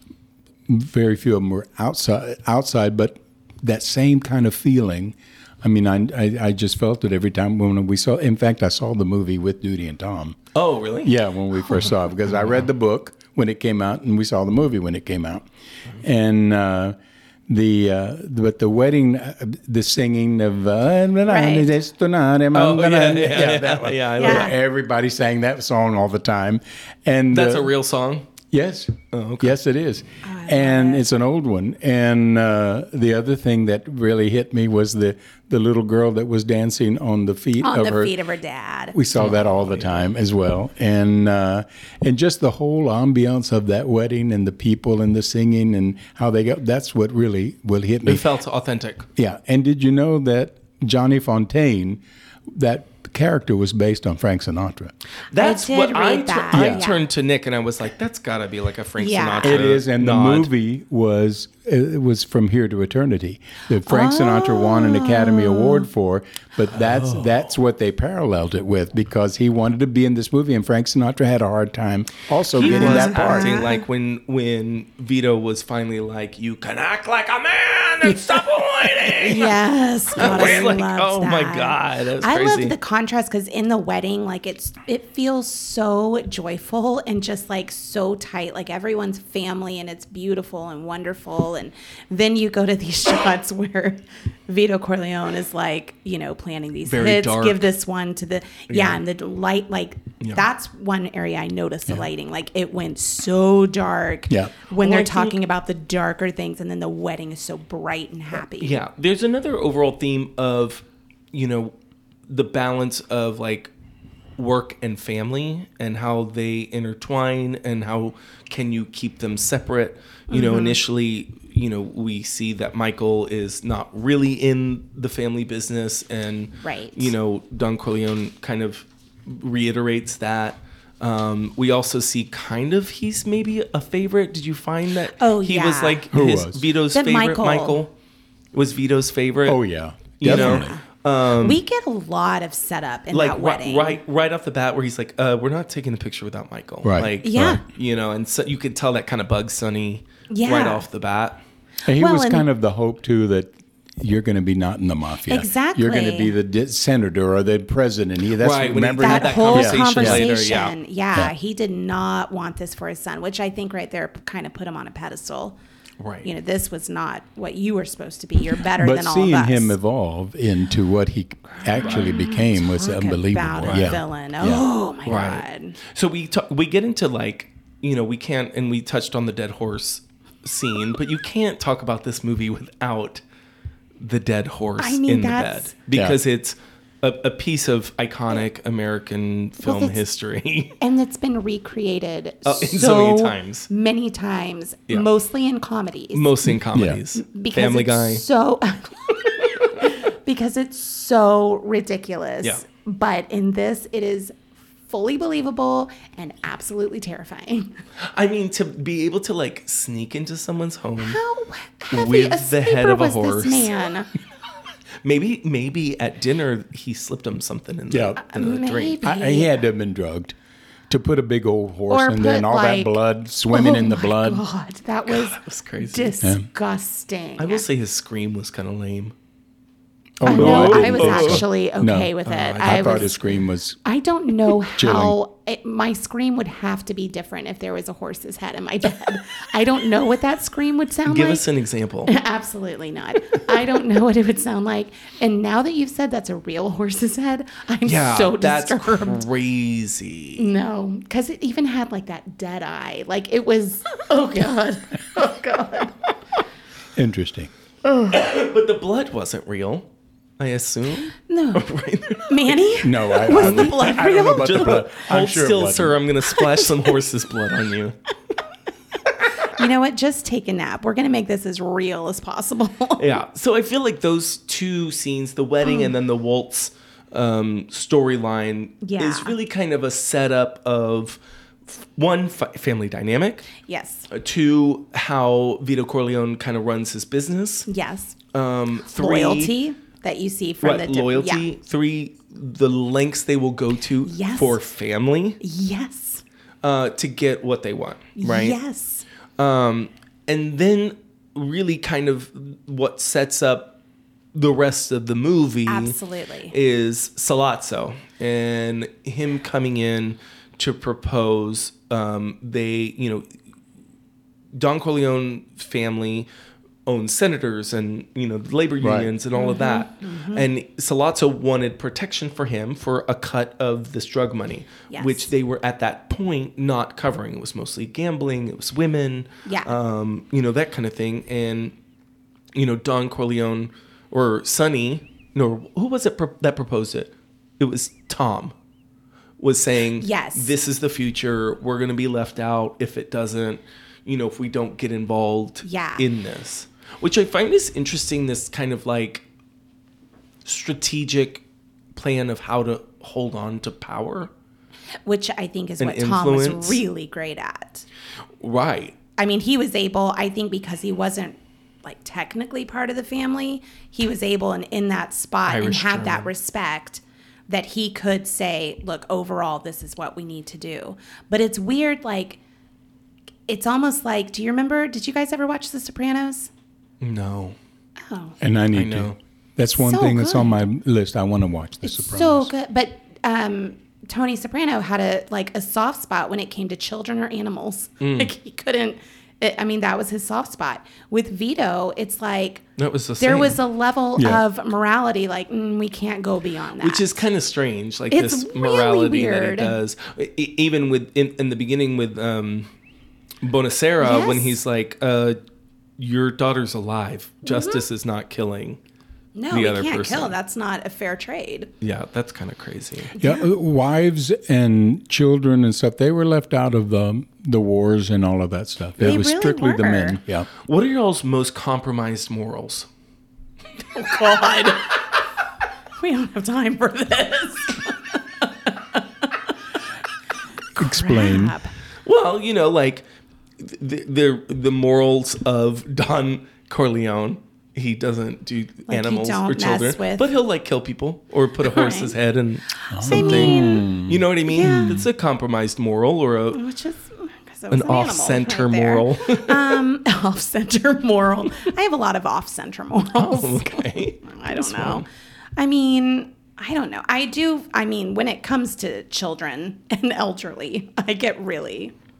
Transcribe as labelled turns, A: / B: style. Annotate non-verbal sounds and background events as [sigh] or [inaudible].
A: very few of them were outside. Outside, but that same kind of feeling. I mean, I, I, I just felt it every time when we saw. In fact, I saw the movie with Duty and Tom.
B: oh really
A: Yeah, when we first saw it, because I read the book when it came out, and we saw the movie when it came out, and uh, the uh, but the wedding, uh, the singing of uh,
B: oh, yeah, yeah, yeah,
A: yeah, that one.
B: yeah, I
C: Yeah.
B: love that.
A: everybody sang that song all the time, and
B: that's
A: uh,
B: a real song
A: Yes.
B: okay.
A: Yes, it is.
C: Oh, love
A: and it's an old one. And uh, the other thing that really hit me was the, the little girl that was dancing on the feet
C: On
A: of
C: the
A: her.
C: feet of her dad.
A: We saw that all the time as well, and uh, and just the whole ambiance of that wedding and the people and the singing and how they got. That's what really will hit me.
B: it felt authentic
A: Yeah, and did you know that Johnny Fontaine, that character was based on Frank Sinatra.
B: that's
C: did
B: what i
C: read
B: tur-
C: that,
B: i
C: yeah.
B: turned to nick and i was like that's gotta be like a frank
C: Yeah.
B: sinatra
A: It is, and
B: nod.
A: the movie was it was from here to eternity. That Frank
B: Ah.
A: Sinatra won an Academy Award for, but that's
B: Oh.
A: that's what they paralleled it with because he wanted to be in this movie, and Frank Sinatra had a hard time also
B: he was
A: getting that part.
B: acting like when when vito was finally like you can act like a man and stop
C: [laughs]
B: waiting [laughs]
C: Yes. God, I
B: Like,
C: loved
B: oh my
C: that.
B: God, that was
C: I
B: crazy.
C: love the contrast because in the wedding, like it's it feels so joyful and just like so tight, like everyone's family and it's beautiful and wonderful. And then you go to these [laughs] shots where Vito Corleone is like, you know, planning these
B: Very
C: hits.
B: dark.
C: Give this one to the yeah, and the light like that's one area I noticed the lighting. Like it went so dark.
A: Yeah.
C: When
B: Well, I
C: they're
B: think-
C: talking about the darker things, and then the wedding is so bright and happy.
B: Yeah, there's another overall theme of, you know, the balance of like work and family and how they intertwine and how can you keep them separate. You
C: Mm-hmm.
B: know, initially, you know, we see that Michael is not really in the family business and
C: Right.
B: you know, Don Corleone kind of reiterates that. Um, we also see kind of he's maybe a favorite. Did you find that
C: Oh,
B: he was
C: yeah.
B: like
A: Who
B: his
A: was?
B: Vito's
C: That
B: favorite
C: Michael.
B: Michael was Vito's favorite.
A: Oh yeah,
B: you
A: definitely.
B: know,
C: we get a lot of setup in
B: Um, like
C: that
B: ri-
C: wedding.
B: right, right off the bat, where he's like, uh, "We're not taking a picture without Michael."
A: Right.
B: Like,
C: Yeah. Right.
B: you know, and so you could tell that kind of bugs Sunny
C: Yeah.
B: right off the bat.
A: And he
C: Well,
A: was
C: and-
A: kind of the hope too that you're going to be not in the mafia. You're going to
C: Exactly.
A: be the di- senator or the president. He that's
B: Right, when he-
A: remember
B: That
C: That,
B: that
C: whole
B: conversation
C: conversation,
B: later, yeah.
C: yeah. he did not want this for his son, which I think right there kind of put him on a pedestal.
B: Right.
C: You know, this was not what you were supposed to be. You're better
A: But
C: than all
A: seeing
C: of us.
A: him evolve into what he actually became was
C: Talk
A: unbelievable.
C: About a
A: yeah.
C: villain. Oh my
B: Right.
C: god.
B: So we ta- we get into like you know we can't and we touched on the dead horse scene, but you can't talk about this movie without the dead horse
C: I mean,
B: in the bed
C: that's-
B: because it's a, a piece of iconic American film
C: that's-
B: history. [laughs]
C: And it's been recreated
B: Oh, [laughs]
C: so,
B: in so many times.
C: many times,
B: Yeah.
C: mostly in comedies.
B: Most in comedies,
C: because
B: Family
C: it's
B: Guy.
C: So [laughs] because it's so ridiculous.
B: Yeah.
C: But in this, it is fully believable and absolutely terrifying.
B: I mean, to be able to like sneak into someone's home,
C: How heavy
B: With
C: a
B: the head
C: sleeper
B: of a
C: was
B: horse.
C: this man?
B: maybe maybe at dinner he slipped him something in the,
A: Yeah.
B: in the drink.
C: Maybe.
A: I, he had to have been drugged to put a big old horse
C: Or
A: and then
C: put,
A: all
C: like-
A: that blood swimming
C: Oh
A: in the
C: my
A: blood.
C: God, that was
B: That's crazy.
C: disgusting.
B: I will say his scream was kind of lame.
A: Oh,
C: no, I,
A: didn't
C: was
A: think so.
C: actually
A: No.
C: okay with it.
A: I,
C: I,
A: thought his
C: was.
A: scream was
C: I don't know
A: Chilling.
C: how it, my scream would have to be different if there was a horse's head in my [laughs] bed. I don't know what that scream would sound
B: Give
C: like.
B: us an
C: [laughs]
B: example.
C: Absolutely not. I don't know what it would sound like. And now that you've said that's a real horse's head, I'm
B: Yeah,
C: so
B: that's
C: disturbed.
B: crazy.
C: No, because it even had like that dead eye. Like it was. [laughs] Oh god. Oh god.
A: interesting.
B: But the blood wasn't real, I assume. [laughs]
C: No,
B: Right?
C: Manny.
A: No, I, I,
C: Was the
A: would-
C: blood
A: I don't know
C: real?
A: about the
B: Just
A: blood. I'm
B: hold
A: sure it
B: still,
A: wasn't.
B: sir. I'm going to splash
A: [laughs]
B: some horse's blood on you.
C: You know what? Just take a nap. We're gonna make this as real
B: [laughs]
C: as possible. [laughs]
B: Yeah. So I feel like those two scenes, the wedding
C: Mm.
B: and then the waltz um, storyline,
C: Yeah.
B: is really kind of a setup of f- one, fa- family dynamic,
C: yes.
B: uh, two, how Vito Corleone kind of runs his business,
C: Yes.
B: um, three,
C: loyalty that you see from
B: Right,
C: the di-
B: loyalty.
C: yeah.
B: Three, the lengths they will go to
C: Yes.
B: for family
C: Yes.
B: uh, to get what they want, right?
C: Yes.
B: Um, and then really kind of what sets up the rest of the movie
C: Absolutely.
B: is Salazzo and him coming in to propose. Um, they, you know, Don Corleone family owns senators and you know the labor
A: Right.
B: unions and all
C: Mm-hmm.
B: of that. And Salazzo wanted protection for him for a cut of this drug money,
C: Yes.
B: which they were at that point not covering. It was mostly gambling. It was women.
C: Yeah.
B: Um, you know that kind of thing. And you know Don Corleone or Sonny, no, who was it pro- that proposed it? It was Tom. Was saying
C: Yes.
B: this is the future. We're going to be left out if it doesn't, you know, if we don't get involved
C: Yeah.
B: in this. Which I find is interesting this kind of like strategic plan of how to hold on to power.
C: Which I think is
B: An
C: what Tom was
B: influence.
C: really great at.
B: Right.
C: I mean, he was able, I think, because he wasn't like technically part of the family, he was able and in that spot and
B: Irish
C: had that
B: German.
C: respect that he could say, look, overall, this is what we need to do. But it's weird, like, it's almost like, do you remember? Did you guys ever watch The Sopranos?
B: No.
C: Oh,
A: And I need
B: know.
A: to. That's one
C: So
A: thing that's on
C: good.
A: my list. I want to watch The
C: so
A: Sopranos.
C: good. But um, Tony Soprano had a like a soft spot when it came to children or animals.
B: Mm.
C: [laughs] Like he couldn't. It, I mean, that was his soft spot. With Vito, it's like
B: That was the
C: there
B: same.
C: was a level
A: Yeah.
C: of morality. Like mm, we can't go beyond that.
B: which is kind of strange like
C: It's
B: this
C: really
B: morality that it
C: weird.
B: does E- e- even with in, in the beginning with um bonacera when
C: Yes.
B: he's like uh your daughter's alive
C: Mm-hmm.
B: justice is not killing
C: no,
B: the
C: we
B: other
C: can't kill.
B: person.
C: That's not a fair trade. [laughs]
B: yeah that's kind of crazy
A: Yeah, uh, wives and children and stuff, they were left out of the the wars and all of that stuff.
C: They
A: it was
C: really
A: strictly the
C: were.
A: men. Yeah.
B: what are y'all's most compromised morals
C: God, we don't have time for this.
A: Explain.
C: Crap.
B: well you know like th- th- the the, the morals of don corleone he doesn't do
C: you
B: animals
C: don't
B: or
C: mess
B: children
C: with-
B: but he'll like kill people or put a horse's head in
C: I
B: something
C: mean,
B: You know what I mean? It's a compromised moral or a,
C: which is. 'cause it was
B: an
C: animal
B: off center
C: right there. [laughs]
B: moral. [laughs]
C: um off center moral i have a lot of off
B: [laughs]
C: center morals
B: Oh, okay.
C: i don't know i mean i don't know i do [laughs] i mean when it comes to children and elderly i get really